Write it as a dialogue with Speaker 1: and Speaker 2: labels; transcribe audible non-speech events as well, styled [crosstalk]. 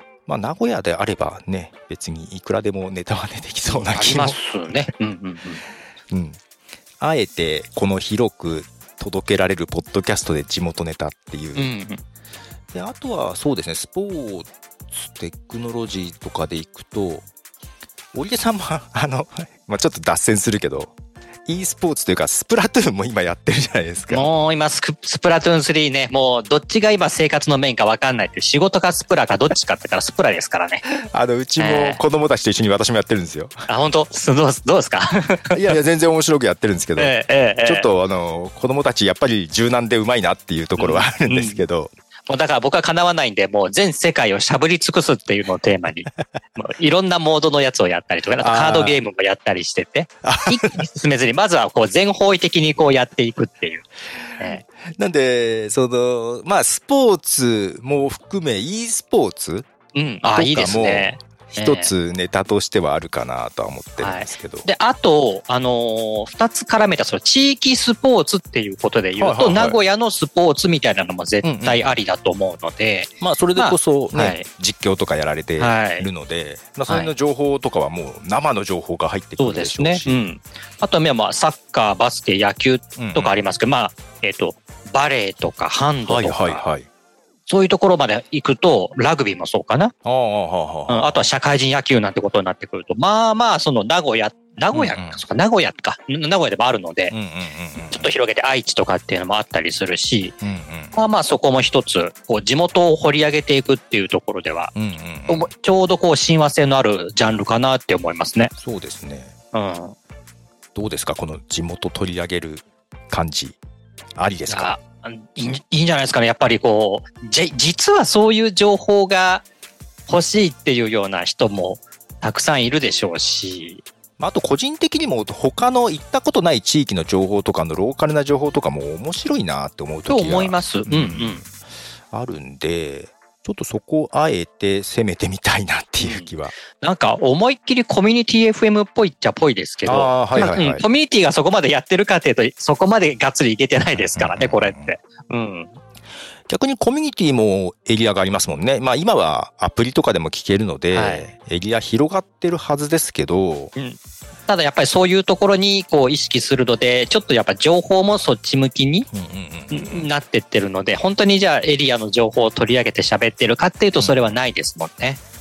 Speaker 1: まあ、名古屋であればね別にいくらでもネタは出てきそうな
Speaker 2: あり
Speaker 1: 気も
Speaker 2: ますね。うんうんうん。
Speaker 1: うん、あえてこの広く届けられるポッドキャストで地元ネタっていう、
Speaker 2: うんうん
Speaker 1: であとはそうですねスポーツテクノロジーとかでいくと織江さんもあの、 [laughs] まあ、ちょっと脱線するけど e スポーツというかスプラトゥーンも今やってるじゃないですか。
Speaker 2: もう今スク、スプラトゥーン3ね、もうどっちが今生活のメインか分かんないっていう、仕事かスプラかどっちかってからスプラですからね。
Speaker 1: あのうちも
Speaker 2: ええ
Speaker 1: 子供たちと一緒に私もやってるんですよ。
Speaker 2: [laughs] あ、本当すどうすどうです [laughs] か
Speaker 1: いやいや全然面白くやってるんですけど、
Speaker 2: ええええええ
Speaker 1: ちょっとあの子供たちやっぱり柔軟でうまいなっていうところはあるんですけど、
Speaker 2: もうだから僕は叶わないんで、もう全世界をしゃぶり尽くすっていうのをテーマ [laughs] に、もういろんなモードのやつをやったりとか、あとカードゲームもやったりして [laughs] て、一気に進めずに、まずはこう全方位的にこうやっていくっていう。ね
Speaker 1: なんで、その、まあ、スポーツも含め e スポーツ
Speaker 2: うん、あ、いいですね。
Speaker 1: 一つネタとしてはあるかなとは思ってるんですけど。
Speaker 2: で、あと、あのー二つ絡めた、その地域スポーツっていうことで言うと、
Speaker 1: はいはいはい
Speaker 2: 名古屋のスポーツみたいなのも絶対ありだと思うので、
Speaker 1: まあ、それでこそ、ね
Speaker 2: まあはい
Speaker 1: 実況とかやられてい
Speaker 2: はい
Speaker 1: るので、まあ、それの情報とかはもう生の情報が入ってく
Speaker 2: そう
Speaker 1: る
Speaker 2: で
Speaker 1: でし
Speaker 2: す
Speaker 1: ょう
Speaker 2: ね。
Speaker 1: し。
Speaker 2: うん。あとは、まあ、サッカー、バスケ、野球
Speaker 1: うんうん
Speaker 2: とかありますけど、まあ、えっ、と、バレエとかハンド
Speaker 1: はい
Speaker 2: とか、
Speaker 1: はいはい。
Speaker 2: そういうところまで行くと、ラグビーもそうかな。
Speaker 1: ああ、
Speaker 2: う
Speaker 1: ああ、あ
Speaker 2: ん、
Speaker 1: あ。
Speaker 2: あとは社会人野球なんてことになってくると、まあまあ、その名古屋、名古屋か、
Speaker 1: うんうん
Speaker 2: そっか、名古屋か、ん名古屋でもあるので、
Speaker 1: うんうんうん
Speaker 2: ちょっと広げて愛知とかっていうのもあったりするし、
Speaker 1: うん。うん
Speaker 2: まあまあそこも一つ、こう地元を掘り上げていくっていうところでは、
Speaker 1: うん。うんうんうん
Speaker 2: ちょうどこう親和性のあるジャンルかなって思いますね。
Speaker 1: そうですね。
Speaker 2: うん。
Speaker 1: どうですか、この地元取り上げる感じ。ありですか。
Speaker 2: あいいんいいんじゃないですかね。やっぱりこう、じ実はそういう情報が欲しいっていうような人もたくさんいるでしょうし、
Speaker 1: まああと個人的にも他の行ったことない地域の情報とかのローカルな情報とかも面白いなって思う
Speaker 2: と
Speaker 1: 時
Speaker 2: 思い
Speaker 1: が
Speaker 2: ます。うん
Speaker 1: ん
Speaker 2: うん。
Speaker 1: あるんで、ちょっとそこをあえて攻めてみたいなっていう気は。
Speaker 2: なんか思いっきりコミュニティ FM っぽいっちゃっぽいですけど、
Speaker 1: あーはいはいはい
Speaker 2: まあうんコミュニティがそこまでやってるかっていうと、そこまでがっつりいけてないですからね、
Speaker 1: うんうん
Speaker 2: こ
Speaker 1: うんう
Speaker 2: れ
Speaker 1: ん
Speaker 2: って。うん。
Speaker 1: 逆にコミュニティもエリアがありますもんね。まあ今はアプリとかでも聞けるので、
Speaker 2: はい
Speaker 1: エリア広がってるはずですけど、
Speaker 2: ただやっぱりそういうところにこう意識するので、ちょっとやっぱ情報もそっち向きに
Speaker 1: うんうんうん
Speaker 2: んなってってるので、本当にじゃあエリアの情報を取り上げて喋ってるかっていうとそれはないですもんね。